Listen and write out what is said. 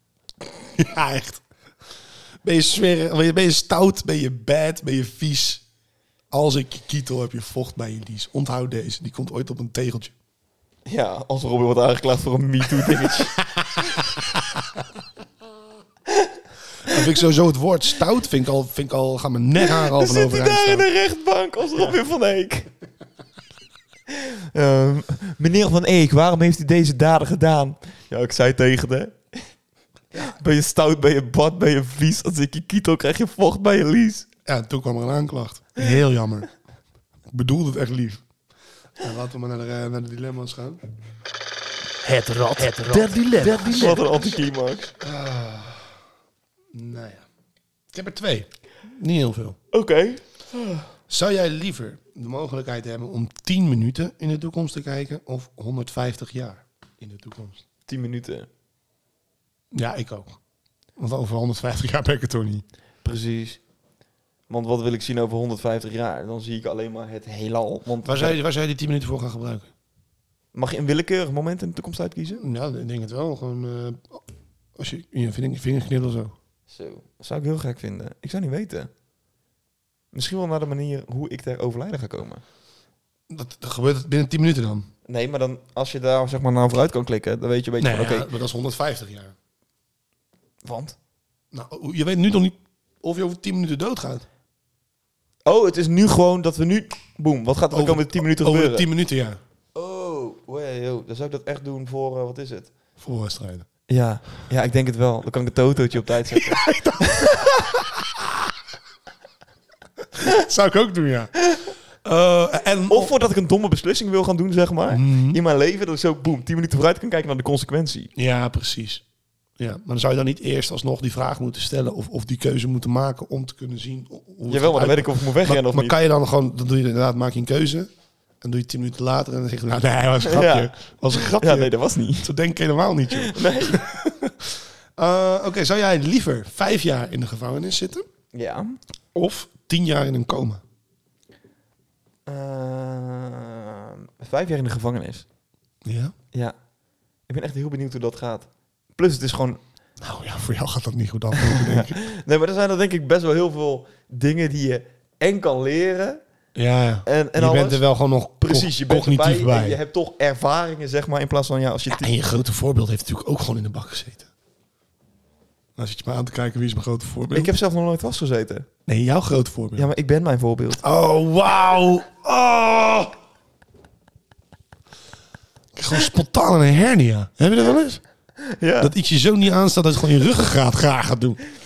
Ja, echt. Ben je, smerig, ben je- ben je stout, ben je bad, ben je vies. Als ik je kietel, heb je vocht bij je lies. Onthoud deze, die komt ooit op een tegeltje. Ja, als Robin wordt aangeklaagd voor een MeToo-dingetje. Dan vind ik sowieso het woord stout, vind ik al, vind ik al gaan mijn nekhaar al Dan van zit hij overeind daar in staan. de rechtbank als Robin van Eek. Ehm, meneer van Eek, waarom heeft u deze daden gedaan? Ja, ik zei tegen de... Ben je stout, ben je bad, ben je vies. Als ik je kietel, krijg je vocht bij je lies. Ja, toen kwam er een aanklacht. Heel jammer. Ik bedoelde het echt lief. Ja, laten we maar naar de, eh, naar de dilemma's gaan. Het rad, het rad der dilemma's. Wat een anticlimax. Nou ja. Ik heb er twee. Niet heel veel. Oké. Zou jij liever de mogelijkheid hebben om 10 minuten in de toekomst te kijken of 150 jaar in de toekomst? Tien minuten. Ja, ik ook. Want over 150 jaar ben ik het toch niet. Precies. Want wat wil ik zien over 150 jaar? Dan zie ik alleen maar het heelal. Want Waar zou, je, waar zou je die 10 minuten voor gaan gebruiken? Mag je een willekeurig moment in de toekomst uitkiezen? Nou, ik denk het wel. Gewoon eh, als je in je vinger, vinger knipt of zo. Zo. Zou ik heel gek vinden. Ik zou niet weten. Misschien wel naar de manier hoe ik ter overlijden ga komen. Dat, dat gebeurt het binnen 10 minuten dan. Nee, maar dan als je daar zeg maar naar vooruit kan klikken, dan weet je een beetje Nee, van oké, ja, maar dat is 150 jaar. want Nou, je weet nu nog niet of je over 10 minuten doodgaat. Oh, het is nu gewoon dat we nu boem, wat gaat er de Over- komende 10 minuten Over de gebeuren? 10 minuten, ja. Oh, wow, yo, dan zou ik dat echt doen voor eh, wat is het? Voor wedstrijden. Ja. Ja, ik denk het wel. Dan kan ik het totootje op tijd zetten. Zou ik ook doen, ja. Eh, en Of voordat ik een domme beslissing wil gaan doen, zeg maar, Mhm. in mijn leven, dat ik zo boem, 10 minuten vooruit kan kijken naar de consequentie. Ja, precies. Ja, maar dan zou je dan niet eerst alsnog die vraag moeten stellen of, of die keuze moeten maken om te kunnen zien hoe het Jawel, maar dan eruit- weet ik of ik moet wegrennen maar, of maar niet. kan je dan gewoon, dan doe je inderdaad, maak je een keuze. En doe je tien minuten later en dan zeg je, nou nee, was een grapje. Ja. Was een grapje. Ja, nee, dat was niet. Zo denk ik helemaal niet, joh. Eh, Oké, zou jij liever vijf jaar in de gevangenis zitten Ja. of tien jaar in een coma? Eh, vijf jaar in de gevangenis. Ja. Ja. Ik ben echt heel benieuwd hoe dat gaat. Plus, het is gewoon. Nou ja, voor jou gaat dat niet goed aflopen, denk ik. Nee, maar er zijn er denk ik best wel heel veel dingen die je en kan leren. Ja, ja. En, en je alles. bent er wel gewoon nog Precies, je bent cognitief erbij, bij. en Je hebt toch ervaringen, zeg maar, in plaats van ja, als je. Ja, en je grote voorbeeld heeft natuurlijk ook gewoon in de bak gezeten. Nou zit je maar aan te kijken wie is mijn grote voorbeeld. Ik heb zelf nog nooit vastgezeten. Nee, jouw grote voorbeeld. Ja, maar ik ben mijn voorbeeld. Oh, wauw. Oh. Ik heb Gewoon spontaan een hernia. Heb je dat wel eens? Ja. Dat iets je zo niet aanstaat dat het gewoon je ruggengraat graag gaat doen.